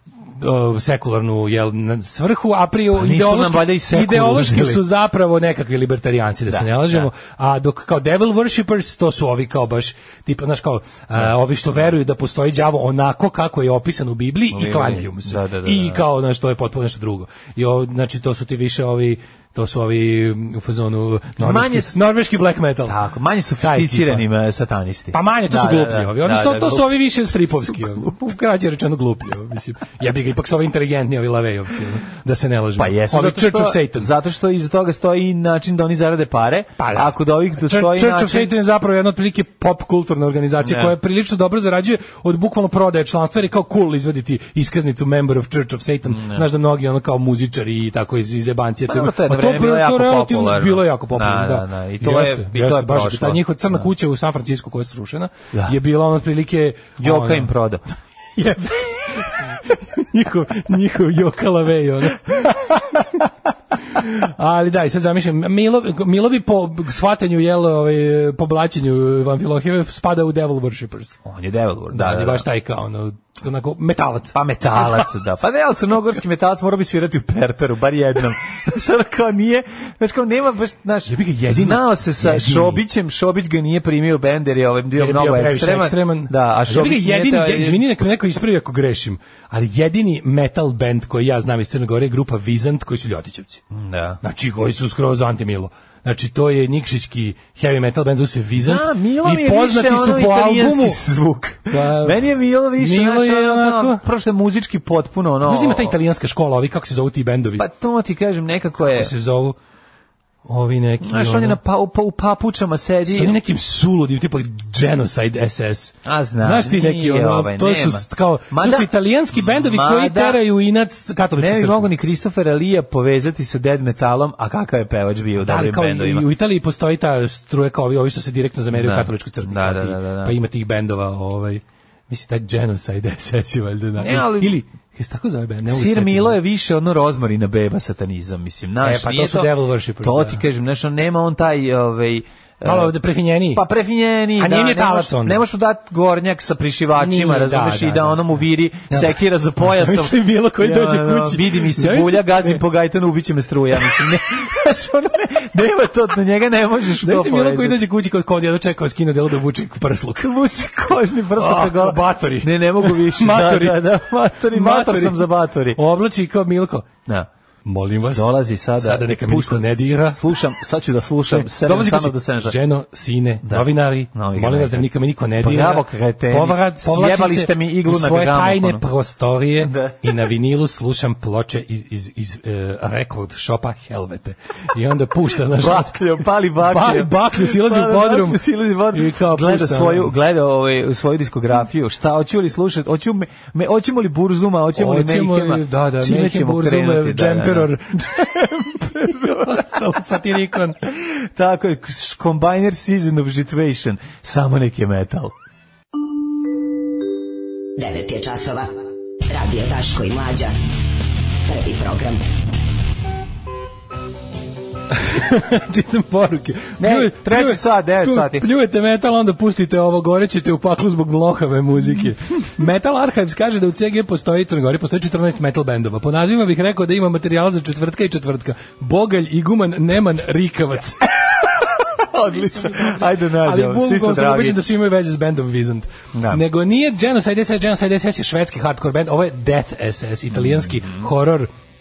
o, sekularnu jel, na- svrhu, a prije Pa nisu nam ideološki, valjda i sekularnu ideološki uzeli. su zapravo nekakvi libertarijanci, da, se ne lažemo, a dok kao devil worshippers, to su ovi kao baš, tipa, znaš kao, a, ovi što veruju da postoji đavo onako kako je opisan u Bibliji U i Bibliji. klanjaju mu se. Da, da, da, I da. kao, znaš, to je potpuno nešto drugo. I o, znači, to su ti više ovi to su ovi mm, u fazonu norveški, Manje s- norveški black metal. Tako, manje Taj tipa. sofisticirani e, satanisti. Pa manje, to su gluplji ovi. Oni su, to su gluplji. ovi više stripovski. ovi. Krađe rečeno gluplji. ovi, Mislim, ja bih ga ipak su ovi inteligentni, ovi lavejovci. ono, Da se ne lažemo. Pa jesu, ovi zato Church što, of Satan. zato što iza toga stoji i način da oni zarade pare, Pa da. a kod ovih da Church, stoji Church način... of Satan je zapravo jedna otprilike pop kulturna organizacija Ne. koja prilično dobro zarađuje od bukvalno prodaje članstva jer je kao cool izvaditi iskaznicu member of Church of Satan. Znaš da mnogi ono kao muzičari i tako iz, iz jebancije. Pa dobro, to je Ma na vreme bilo to jako relativno popularno. Bilo je jako popularno, da. Da, da, da, i to je- i to je baš prošlo. Ta njihova crna Da. kuća u San Francisco koja je srušena Da. je bila ono otprilike... Joka ono, im proda. je njihov, njihov Joka Lavej, ono. Ali da, i sad zamišljam, Milo, Milo bi po shvatanju, jel, ovaj, po blaćenju Van Filohijeve spada u Devil Worshippers. On je devil world. Da, da, baš taj kao, ono, onako, metalac. Pa metalac, da. Pa ne, ali crnogorski metalac mora bi svirati u perperu, bar jednom. Znaš, ono kao nije, znaš, kao nema baš, znaš, Jebi ga, jedini- znao se sa jedini. Šobićem, Šobić ga nije primio Bender je ovim bio jer je bio mnogo previše ekstreman. ekstreman. Da, a Ali jebi ga, Šobić nije jedini, dao- je- izvini neka me neko ispravi ako grešim, ali jedini metal band koji ja znam iz Crne Gore je grupa Vizant koji su Ljotićevci. Da. Znači, koji su skroz anti-Milo. Znači, to je Nikšićki heavy metal band, zove se Vizant. Da, Milo mi I je poznati više su ono po italijanski albumu. zvuk. Da. Meni je Pa, Milo više, Milo znaš, je ono, onako- prošto je muzički potpuno, ono... Znaš da ima ta italijanska škola, ovi kako se zovu ti bendovi? Pa to ti kažem, nekako je... Kako se zovu ovi neki... ono- Znaš, on je na pa, u, pa- u papučama sa onim sedi. nekim suludim, tipa Genocide SS. A, znam, Znaš ti neki, nije ono, ovaj, to su nema. st- kao, Mada- to su italijanski bendovi koji Mada- teraju inac katoličku Ne bi crkvu. mogu ni Christopher Alija povezati sa dead metalom, a kakav je pevač bio u Da, ali dobrim kao bendovima. i u Italiji postoji ta struja kao ovi, ovi što se direktno zameraju Da. katoličkoj crkvi. Da, kao da, ti, da, da, da. Pa ima tih bendova, ovaj, mislim, taj Genocide SS je valjda. Da. Ne, ali- Ili, kaj se tako zove bend? Ne mogu Sir se Milo setiti. je više ono rozmarina beba satanizam, mislim. Naš, E, pa to su devil worshippers, To da. ti kažem, znaš, on nema on taj... Ovaj, E, Malo eh, da prefinjeniji. Pa prefinjeni, A nije da, ni ne možeš- talac onda. Ne možeš mu dati gornjak sa prišivačima, Nije, razumeš, da, i da, da da. ono mu viri Ja. sekira za pojasom. Zamisli Milo koji Ja, dođe ono, kući. E. Vidi mi se Zamisli- bulja, gazim Ne. po gajtanu, ubiće me struja. Mislim, ne, znaš, ono, ne, nema to, na njega ne možeš to Znaš si Milo koji povezati. dođe kući kod kodja da čeka skino delo da vuče prsluk. Vuci kožni prstak Ah, na gola. batori. Ne, ne mogu više. Matori. Da, da, da, matori, mator sam za batori. Oblači kao Milko. Da. Molim vas. Dolazi sada. Sada neka mi niko puštam- ne dira. Slušam, sad ću da slušam. E, Sedam Dolazi sana kući. do senža. Ženo, sine, Da. novinari, Novinari. molim vas da niko me niko ne Pa dira. bravo, kreteni. Povrad- povlačim Sjebali se ste mi iglu u na svoje gramofonu. tajne prostorije Da. i na vinilu slušam ploče iz, iz, iz e, rekord šopa Helvete. I onda pušta na Baklju, pali baklju. Pali baklju, silazi Pali u podrum. baklju, silazi u podrum. I kao gleda pušta, svoju, ono. gleda ovaj, svoju diskografiju. Šta, hoću li slušati? Hoću me, me, hoćemo li Burzuma, hoćemo li Hoćemo Mehema? li, da, da, Čime Mehim ćemo Burzume, krenuti? Da, da, da. Džemperor, Džemperor, ostalo satirikon. Tako je, s- Combiner Season of Situation. Samo neki metal. 9 je časova. Radio Daško i Mlađa. Prvi program. Čitam poruke. Ne, treći sat, devet tu- sati. Pljujete metal, onda pustite ovo, gorećete u paklu zbog mlohave muzike. metal Archives kaže da u CG postoji, Crnoj Gori postoji 14 metal bendova. Po nazivima bih rekao da ima materijala za četvrtka i četvrtka. Bogalj, Iguman, Neman, Rikavac. Odlično. Ajde nađemo, Ali svi su bukvalno sam dragi. ubeđen da svi imaju veze s bandom Vizant. Da. Nego nije Genocide SS, Genocide SS je švedski hardcore band, ovo je Death SS, italijanski Mhm. horror